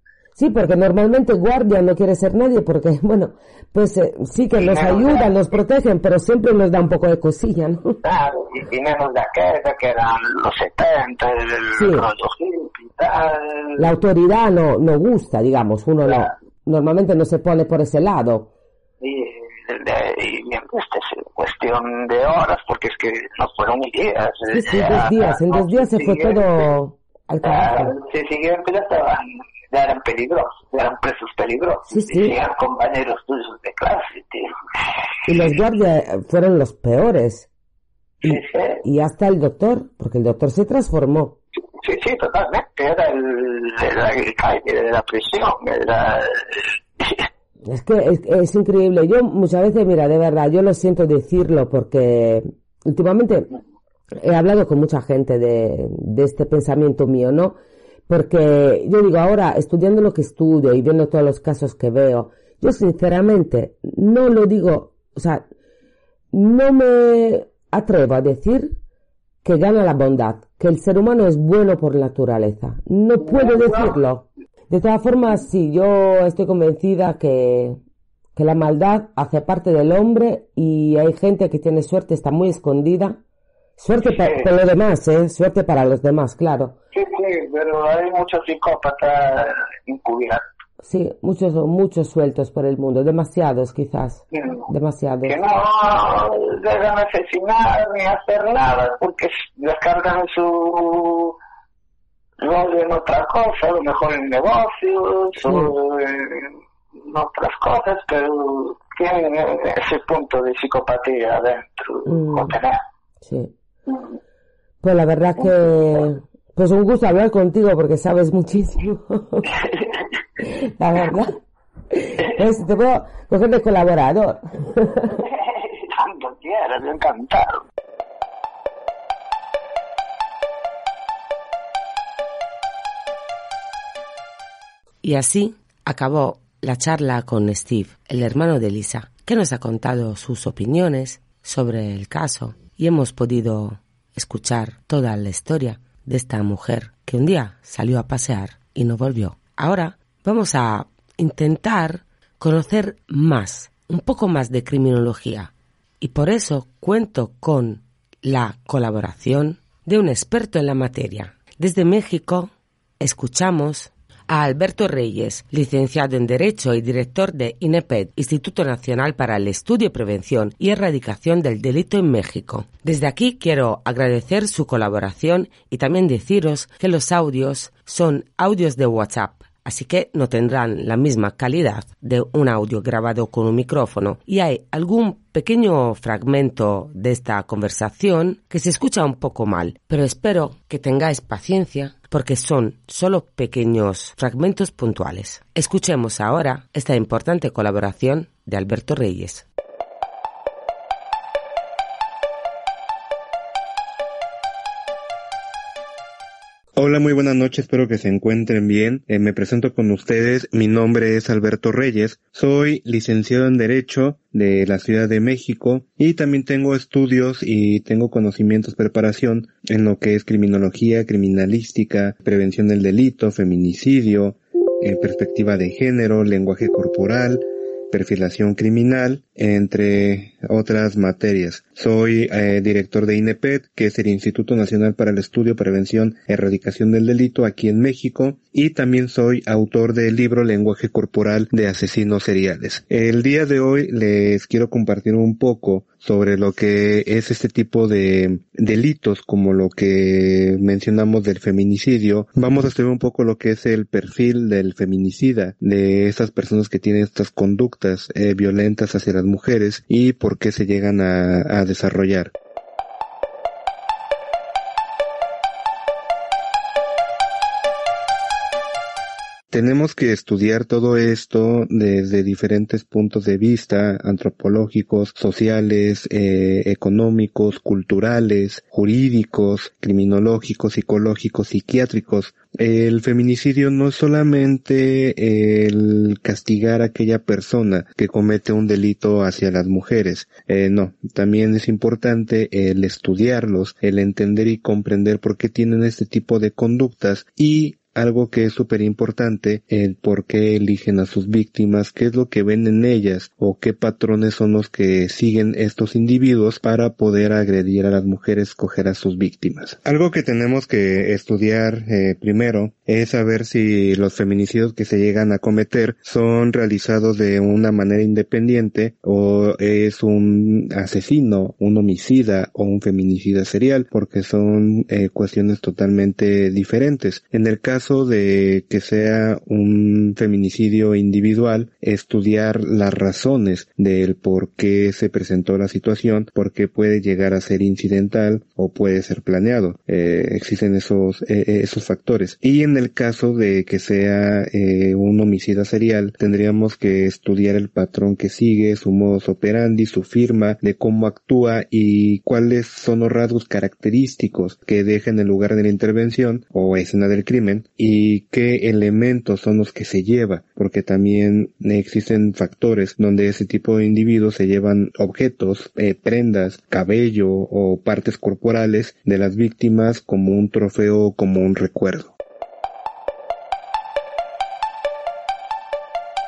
Sí, porque normalmente guardia no quiere ser nadie porque, bueno, pues eh, sí que nos ayudan, nos protegen, pero siempre nos da un poco de cosilla, ¿no? Claro, y, y menos de aquella que eran los 70, el, Sí. hippie y tal. La autoridad no, no gusta, digamos, uno no, Claro. normalmente no se pone por ese lado. De- y bien, esta es cuestión de horas, porque es que no fueron días. Sí, sí, Ya, dos días, en dos días se fue todo al carajo. día siguiente ya estaban, ya eran peligrosos, ya eran presos peligrosos. Sí, sí. Y eran compañeros tuyos de clase, tío. Y los guardias fueron los peores. Sí, sí, Y hasta el doctor, porque el doctor se transformó. sí, sí, totalmente. Era el, era el calle de la prisión, era... Es que es, es increíble. Yo muchas veces, mira, de verdad, yo lo siento decirlo porque últimamente he hablado con mucha gente de, de este pensamiento mío, ¿no? Porque yo digo, ahora estudiando lo que estudio y viendo todos los casos que veo, yo sinceramente no lo digo, o sea, no me atrevo a decir que gana la bondad, que el ser humano es bueno por naturaleza. No puedo decirlo. De todas formas, sí, yo estoy convencida que, que la maldad hace parte del hombre y hay gente que tiene suerte, está muy escondida. Suerte pa- por lo demás, ¿eh? Suerte para los demás, claro. Sí, sí, pero hay muchos psicópatas encubiertos. Sí, muchos, muchos sueltos por el mundo, demasiados quizás, demasiados. que no deben asesinar ni hacer nada porque descargan su rollo en otra cosa, a lo mejor en negocios o en otras cosas, pero tienen ese punto de psicopatía dentro, Mm. o tener. Sí. Pues la verdad que, pues un gusto hablar contigo porque sabes muchísimo. la verdad. Pues te puedo coger de colaborador. Tanto quieras, encantado. Y así acabó la charla con Steve, el hermano de Lisa, que nos ha contado sus opiniones sobre el caso y hemos podido escuchar toda la historia de esta mujer que un día salió a pasear y no volvió. Ahora vamos a intentar conocer más, un poco más de criminología y por eso cuento con la colaboración de un experto en la materia. Desde México escuchamos a Alberto Reyes, licenciado en Derecho y director de INEPED, Instituto Nacional para el Estudio, Prevención y Erradicación del Delito en México. Desde aquí quiero agradecer su colaboración y también deciros que los audios son audios de WhatsApp así que no tendrán la misma calidad de un audio grabado con un micrófono y hay algún pequeño fragmento de esta conversación que se escucha un poco mal, pero espero que tengáis paciencia porque son solo pequeños fragmentos puntuales. Escuchemos ahora esta importante colaboración de Alberto Reyes. Hola, muy buenas noches, espero que se encuentren bien. Eh, me presento con ustedes, mi nombre es Alberto Reyes, soy licenciado en Derecho de la Ciudad de México y también tengo estudios y tengo conocimientos, preparación en lo que es criminología, criminalística, prevención del delito, feminicidio, eh, perspectiva de género, lenguaje corporal, perfilación criminal, entre otras materias. Soy eh, director de INEPED, que es el Instituto Nacional para el Estudio, Prevención y Erradicación del Delito aquí en México, y también soy autor del libro Lenguaje Corporal de Asesinos Seriales. El día de hoy les quiero compartir un poco sobre lo que es este tipo de delitos como lo que mencionamos del feminicidio. Vamos a estudiar un poco lo que es el perfil del feminicida, de estas personas que tienen estas conductas eh, violentas hacia las mujeres y por qué se llegan a, a desarrollar. Tenemos que estudiar todo esto desde diferentes puntos de vista, antropológicos, sociales, eh, económicos, culturales, jurídicos, criminológicos, psicológicos, psiquiátricos. El feminicidio no es solamente el castigar a aquella persona que comete un delito hacia las mujeres, eh, no, también es importante el estudiarlos, el entender y comprender por qué tienen este tipo de conductas y algo que es súper importante, el por qué eligen a sus víctimas, qué es lo que ven en ellas o qué patrones son los que siguen estos individuos para poder agredir a las mujeres, coger a sus víctimas. Algo que tenemos que estudiar eh, primero es saber si los feminicidios que se llegan a cometer son realizados de una manera independiente o es un asesino, un homicida o un feminicida serial, porque son eh, cuestiones totalmente diferentes. En el caso de que sea un feminicidio individual, estudiar las razones del por qué se presentó la situación, porque puede llegar a ser incidental o puede ser planeado. Eh, existen esos, eh, eh, esos factores. Y en el caso de que sea un homicida serial, tendríamos que estudiar el patrón que sigue, su modus operandi, su firma, de cómo actúa y cuáles son los rasgos característicos que deja en el lugar de la intervención o escena del crimen y qué elementos son los que se lleva, porque también existen factores donde ese tipo de individuos se llevan objetos, eh, prendas, cabello o partes corporales de las víctimas como un trofeo, como un recuerdo.